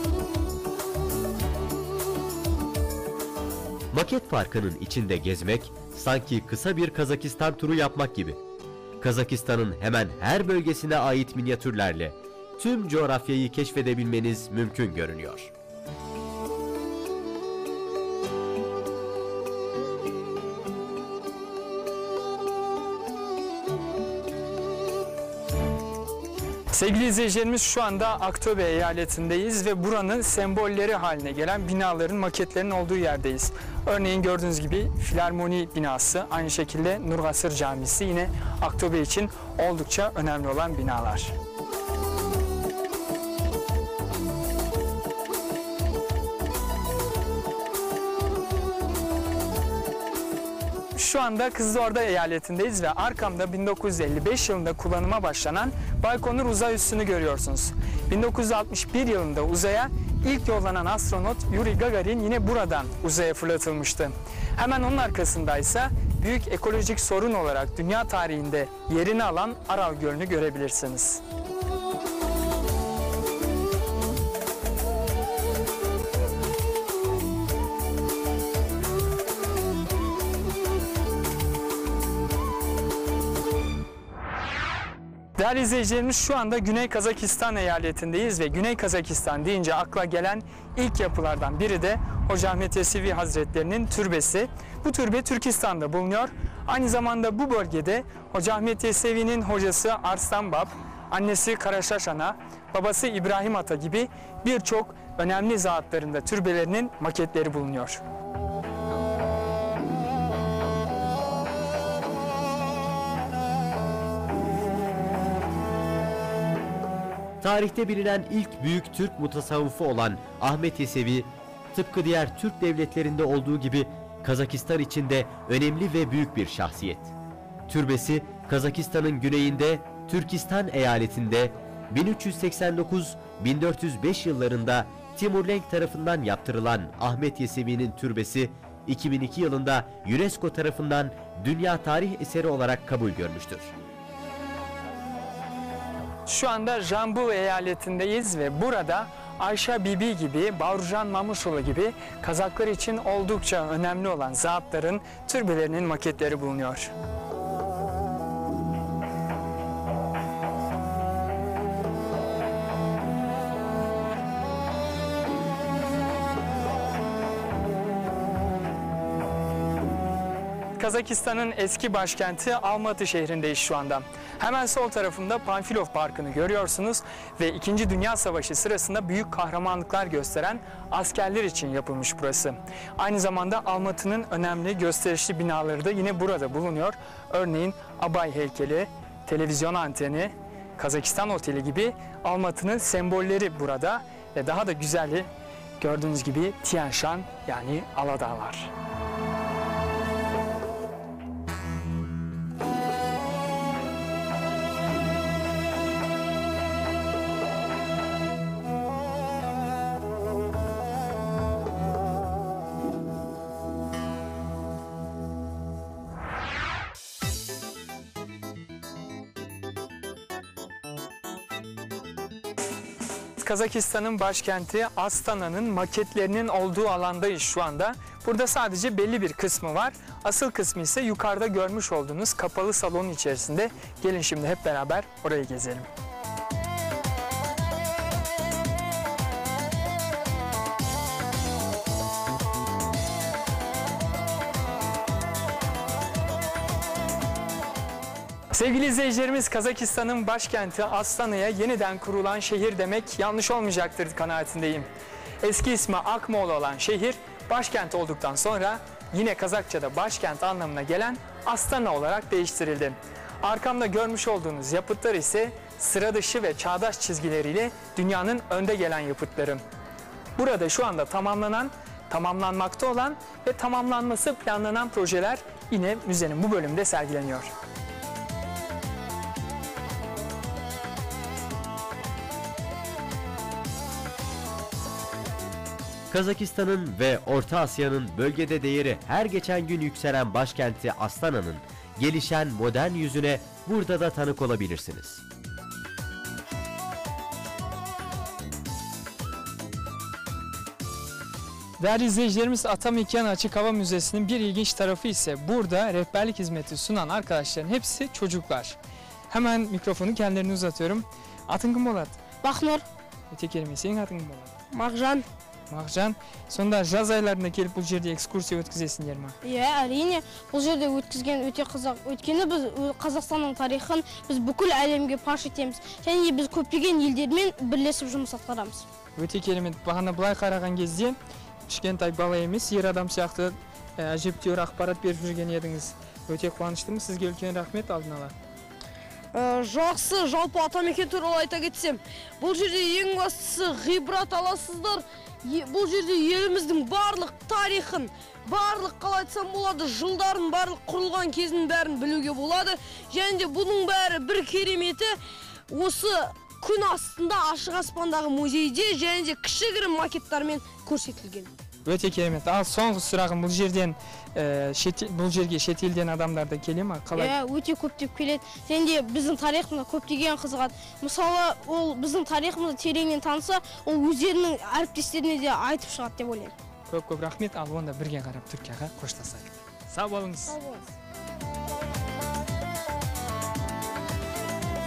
Maket Parkı'nın içinde gezmek sanki kısa bir Kazakistan turu yapmak gibi. Kazakistan'ın hemen her bölgesine ait minyatürlerle tüm coğrafyayı keşfedebilmeniz mümkün görünüyor. Sevgili izleyicilerimiz şu anda Aktobe eyaletindeyiz ve buranın sembolleri haline gelen binaların maketlerinin olduğu yerdeyiz. Örneğin gördüğünüz gibi Filarmoni binası, aynı şekilde Nurgasır Camisi yine Aktobe için oldukça önemli olan binalar. Şu anda Kızılorda eyaletindeyiz ve arkamda 1955 yılında kullanıma başlanan Baykonur uzay üssünü görüyorsunuz. 1961 yılında uzaya ilk yollanan astronot Yuri Gagarin yine buradan uzaya fırlatılmıştı. Hemen onun arkasındaysa büyük ekolojik sorun olarak dünya tarihinde yerini alan Aral Gölü'nü görebilirsiniz. Değerli izleyicilerimiz şu anda Güney Kazakistan eyaletindeyiz ve Güney Kazakistan deyince akla gelen ilk yapılardan biri de Hoca Ahmet Yesevi Hazretlerinin türbesi. Bu türbe Türkistan'da bulunuyor. Aynı zamanda bu bölgede Hoca Ahmet Yesevi'nin hocası Arslan Bab, annesi Karaşaş Ana, babası İbrahim Ata gibi birçok önemli zatlarında türbelerinin maketleri bulunuyor. Tarihte bilinen ilk büyük Türk mutasavvufu olan Ahmet Yesevi, tıpkı diğer Türk devletlerinde olduğu gibi Kazakistan için de önemli ve büyük bir şahsiyet. Türbesi Kazakistan'ın güneyinde Türkistan eyaletinde 1389-1405 yıllarında Timurlenk tarafından yaptırılan Ahmet Yesevi'nin türbesi 2002 yılında UNESCO tarafından Dünya Tarih Eseri olarak kabul görmüştür. Şu anda Jambu eyaletindeyiz ve burada Ayşe Bibi gibi, Baurujan Mamuşoğlu gibi Kazaklar için oldukça önemli olan zatların türbelerinin maketleri bulunuyor. Kazakistan'ın eski başkenti Almatı şehrindeyiz şu anda. Hemen sol tarafımda Panfilov Parkı'nı görüyorsunuz ve 2. Dünya Savaşı sırasında büyük kahramanlıklar gösteren askerler için yapılmış burası. Aynı zamanda Almatı'nın önemli gösterişli binaları da yine burada bulunuyor. Örneğin Abay heykeli, televizyon anteni, Kazakistan Oteli gibi Almatı'nın sembolleri burada ve daha da güzeli gördüğünüz gibi Tian Shan yani Aladağlar. Kazakistan'ın başkenti Astana'nın maketlerinin olduğu alandayız şu anda. Burada sadece belli bir kısmı var. Asıl kısmı ise yukarıda görmüş olduğunuz kapalı salonun içerisinde. Gelin şimdi hep beraber orayı gezelim. Sevgili izleyicilerimiz Kazakistan'ın başkenti Astana'ya yeniden kurulan şehir demek yanlış olmayacaktır kanaatindeyim. Eski ismi Akmoğlu olan şehir başkent olduktan sonra yine Kazakça'da başkent anlamına gelen Astana olarak değiştirildi. Arkamda görmüş olduğunuz yapıtlar ise sıra dışı ve çağdaş çizgileriyle dünyanın önde gelen yapıtları. Burada şu anda tamamlanan, tamamlanmakta olan ve tamamlanması planlanan projeler yine müzenin bu bölümünde sergileniyor. Kazakistan'ın ve Orta Asya'nın bölgede değeri her geçen gün yükselen başkenti Astana'nın gelişen modern yüzüne burada da tanık olabilirsiniz. Değerli izleyicilerimiz Atamikyan Açık Hava Müzesi'nin bir ilginç tarafı ise burada rehberlik hizmeti sunan arkadaşların hepsi çocuklar. Hemen mikrofonu kendilerine uzatıyorum. Atın kim болады? Бақнұр. Өте керемет. Сенің атың. Мағжан, сонда жаз айларында келіп бұл жерде экскурсия өткізесіңдер ма? иә әрине бұл жерде өткізген өте қызық өйткені біз қазақстанның тарихын біз бүкіл әлемге паш етеміз және де біз көптеген елдермен бірлесіп жұмыс атқарамыз Өте керемет. Бағана былай қараған кезде кішкентай бала емес, ер адам сияқты ә, әжептәуір ақпарат беріп жүрген едіңіз. Өте қуаныштымын. Сізге үлкен рахмет алдын ала. Ә, жақсы жалпы атамекен туралы айта кетсем бұл жерде ең бастысы ғибрат аласыздар бұл жерде еліміздің барлық тарихын барлық қалай айтсам болады жылдарын барлық құрылған кезінің бәрін білуге болады. Және де бұның бәрі бір кереметі осы күн астында ашық аспандағы музейде және де кішігірім макеттармен көрсетілген. Өте керемет. Ал соңғы сұрағым бұл жерден э, шет бұл жерге шет елден адамдар да келе ма? Қалай? иә өте көптеп келеді және де біздің тарихымызға көптеген қызығады мысалы ол біздің тарихымызды тереңнен таныса ол өздерінің әріптестеріне де айтып шығады деп ойлаймын Көп көп рахмет. Ал онда бірге қарап Түркияға қоштасайық. Сау болыңыз.